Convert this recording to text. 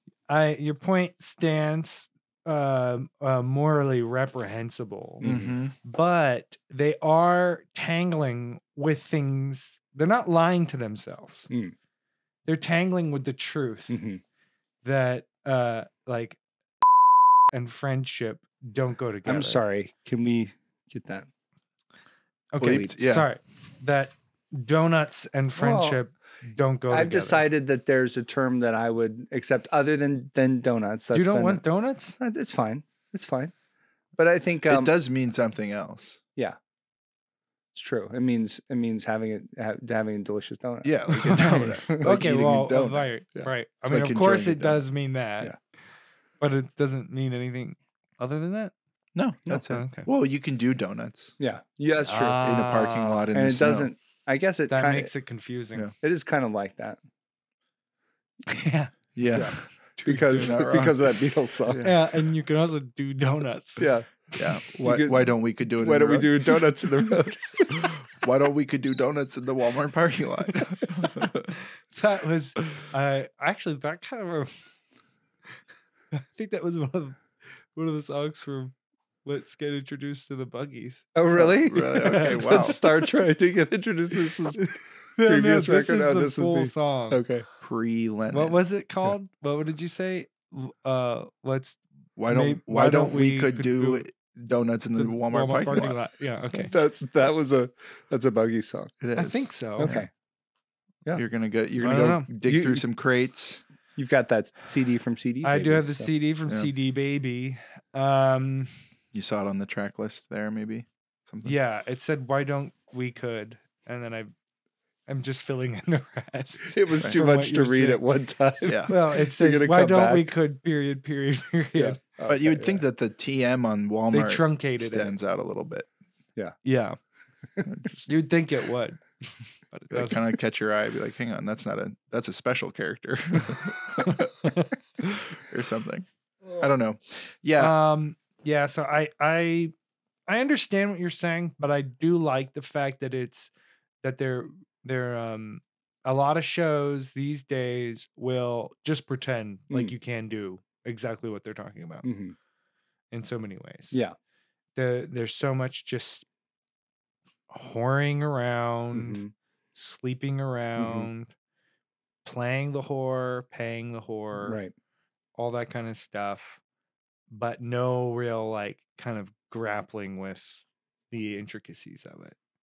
I your point stands uh, uh, morally reprehensible, Mm-hmm. but they are tangling with things. They're not lying to themselves. Mm. They're tangling with the truth Mm-hmm. hmm that uh, like and friendship don't go together. I'm sorry. Can we get that? Okay, Bleeped, yeah. sorry. That donuts and friendship don't go. I've together. decided that there's a term that I would accept other than than donuts. That's you don't been- want donuts. Uh, It's fine. It's fine. But I think um, it does mean something else. It's true. It means it means having it ha- having a delicious donut. Yeah, like a donut. Like okay, eating a well, donut. right, Yeah. right. I It's mean, like of course, enjoying it a does mean that, Yeah. but it doesn't mean anything other than that. No, that's it. Okay. Well, you can do donuts yeah, yeah. That's true. in a parking Ah, lot in Uh, and the it snow. doesn't. I guess it that kind makes of. it confusing. Yeah. It is kind of like that yeah. Yeah. Yeah. because not wrong. because of that Beatles song. Yeah. Yeah. yeah, and you can also do donuts. Yeah. Why, could- why don't we could do it? Why in the don't we road? do donuts in the road? Why don't we could do donuts in the Walmart parking lot? that was uh, actually that kind of rem- I think that was one of one of the songs from Let's Get Introduced to the Buggies. oh, really? really? Okay, wow. Let's start trying to get introduced. This is No, no, Previous this record? is Oh, the this is full the- song. okay. Pre Lennon. What was it called? What did you say? L- Uh, let's Why don't Maybe- Why, don't, we could do donuts in the it's a Walmart, parking, lot? Yeah, okay. That's that was a that's a buggy song. It is. I think so. Okay, yeah. You're gonna go. You're I gonna go don't dig You- through you- some crates. you've got that CD from CD. I do Baby, have the so- CD from Yeah. CD Baby. Um, You saw it on the track list there, maybe something. yeah, it said why don't we could, and then I, I'm just filling in the rest. It was Right. too From what much to you're read saying. at one time. Yeah. Well, it says gonna why come don't we back." could period period period. But you would Okay, think that the TM on They Walmart truncated it. stands out a little bit. Yeah, you'd think it would, but it That doesn't. kind of catch your eye. Be like, hang on, that's not a that's a special character, or something. I don't know. Yeah, Um, yeah. So I I I understand what you're saying, but I do like the fact that it's that they're they're um a lot of shows these days will just pretend like Mm. you can do exactly what they're talking about Mhm. in so many ways. Yeah. The, there's so much just whoring around, Mhm. sleeping Mm-hmm. around, playing the whore, paying the whore Right. all that kind of stuff, but no real like kind of grappling with the intricacies of it.